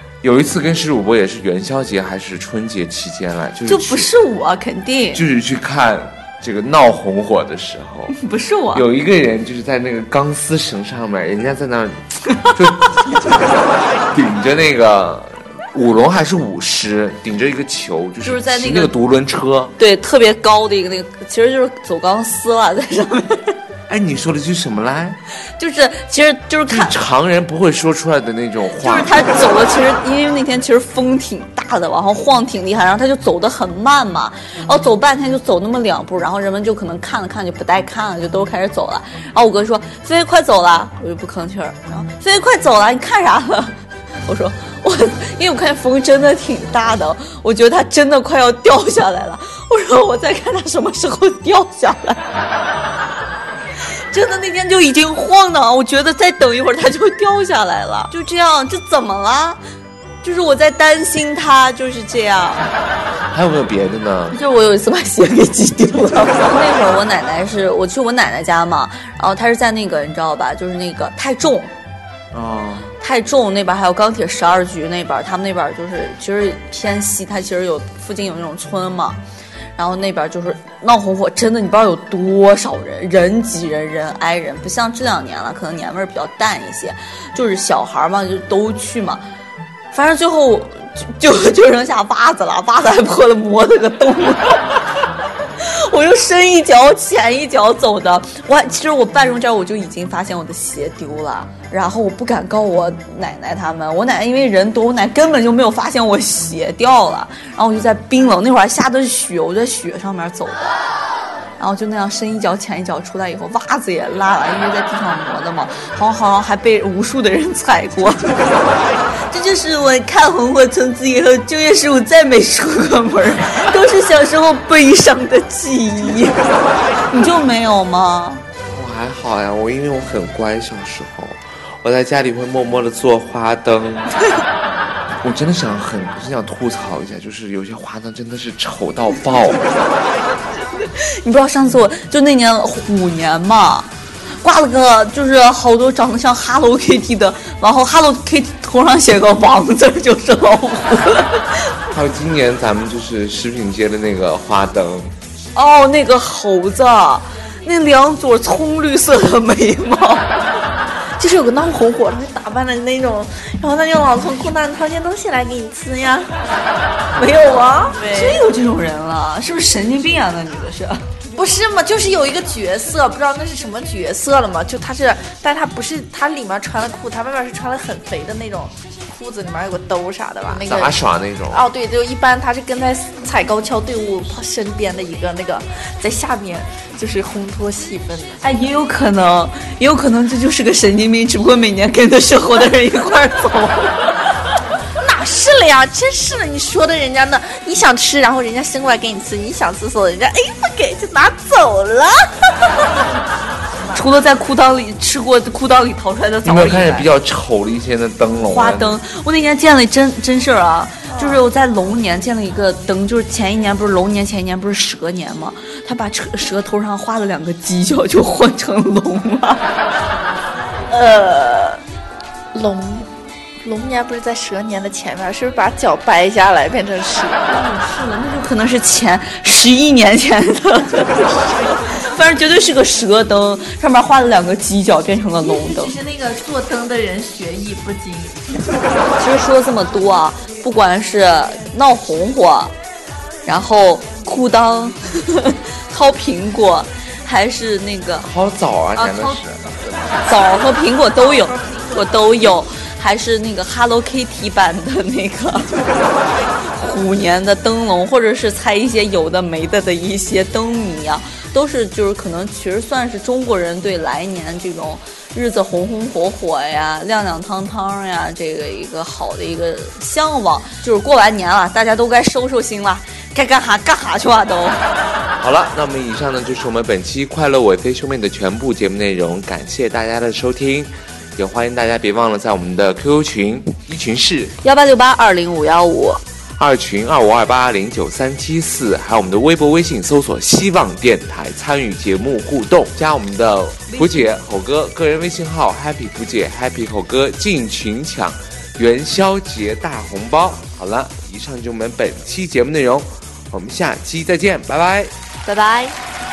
有一次跟石主播也是元宵节还是春节期间来，就是就去不是我，肯定就是去看这个闹红火的时候，不是我。有一个人就是在那个钢丝绳上面，人家在那儿 就顶着那个舞龙还是舞狮，顶着一个球，就是就是在那骑个那个独轮车。对，特别高的一个那个，其实就是走钢丝了，在上面，哎，你说了句什么来？就是其实就是就是看，常人不会说出来的那种就话。是他走了，其实因为那天其实风挺大的，往后晃挺厉害，然后他就走得很慢嘛，然后走半天就走那么两步，然后人们就可能看了看就不带看了，就都开始走了。然后我哥说：“菲菲快走了！”我就不吭气儿。然后菲菲快走了，你看啥了？ 我说我，因为我看见风真的挺大的，我觉得它真的快要掉下来了。我说我在看它什么时候掉下来。真的那天就已经晃荡了，我觉得再等一会儿它就会掉下来了， 就这样，这怎么了？就是我在担心它，就是这样。还有没有别的呢？ 就是我有一次把鞋给挤丢了。 那会儿我奶奶是我去我奶奶家嘛，然后她是在那个你知道吧，就是那个太重，嗯啊、太重那边还有钢铁十二局那边，他们那边就是其实偏西，它其实有附近有那种村嘛，然后那边就是闹红火，真的你不知道有多少人，人挤人，人挨人，不像这两年了，可能年味儿比较淡一些，就是小孩嘛就都去嘛，反正最后就就就剩下袜子了，袜子还破了磨了个洞。我就深一脚浅一脚走的。我还其实我半路这儿我就已经发现我的鞋丢了，然后我不敢告我奶奶他们，我奶奶因为人多，我奶根本就没有发现我鞋掉了。然后我就在冰冷那会儿还下的雪，我在雪上面走的。然后就那样深一脚浅一脚出来以后，袜子也烂了，因为在地上磨的嘛，好像好像还被无数的人踩过。这就是我看《红火村子》以后，九月十五再没出过门儿，都是小时候悲伤的记忆。你就没有吗？我还好呀，我因为我很乖，小时候我在家里会默默的做花 灯。我真的想很很想吐槽一下，就是有些花灯真的是丑到爆。你不知道上次我就那年虎年嘛，挂了个就是好多长得像 Hello Kitty 的，然后 Hello Kitty 头上写个王字儿就是老虎。还有今年咱们就是食品街的那个花灯，哦，那个猴子，那两撮葱绿色的眉毛。就是有个闹红火，他就打扮的那种，然后他就老从裤裆里掏些东西来给你吃呀，没有啊？真有这种人了，是不是神经病啊？那女的是。不不是嘛，就是有一个角色，不知道那是什么角色了嘛，就他是，但他不是，他里面穿了裤，他外面是穿了很肥的那种裤子，里面有个兜啥的吧？那个杂耍那种。哦，对，就一般他是跟在踩高跷队伍身边的一个那个，在下面就是烘托气氛的。哎，也有可能，也有可能这就是个神经病，只不过每年跟着生活的人一块儿走。 哪是了呀？真是的，你说的人家呢？你想吃，然后人家生过来给你吃；你想吃的时候，人家哎不给就拿走了。 除了在裤裆里吃过裤裆里逃出来的有枣没有以看见外比较丑的一些那灯笼啊？花灯。我那年见了真真事儿啊，就是我在龙年见了一个灯，就是前一年不是龙年，前一年不是蛇年嘛，他把蛇蛇头上画了两个犄角，就换成龙了。龙龙年不是在蛇年的前面，是不是把脚掰下来变成蛇？是的，那就可能是前十一年前的， 反正绝对是个蛇灯，上面画了两个犄角，变成了龙灯。实那个做灯的人学艺不精，其实说了这么多啊，不管是闹红火，然后裤裆 掏苹果，还是那个好早啊，啊真的超是。枣儿和苹果都有，我都有，还是那个 Hello Kitty 版的那个 虎年的灯笼，或者是猜一些有的没的的一些灯谜啊，都是就是可能其实算是中国人对来年这种日子红红火火呀、亮亮堂堂呀，这个一个好的一个向往。就是过完年了，大家都该收收心了，该干哈干哈去吧都。好了，那么以上呢就是我们本期《快乐我非兄妹》的全部节目内容，感谢大家的收听，也欢迎大家别忘了在我们的 QQ 群，一群是幺八六八二零五幺五。二群二五二八零九三七四，还有我们的微博、微信搜索“希望电台”，参与节目互动，加我们的胡姐、猴哥个人微信号 “happy 胡姐 ”，happy 猴哥，进群抢元宵节大红包。好了，以上就是我们本期节目内容，我们下期再见，拜拜。拜拜。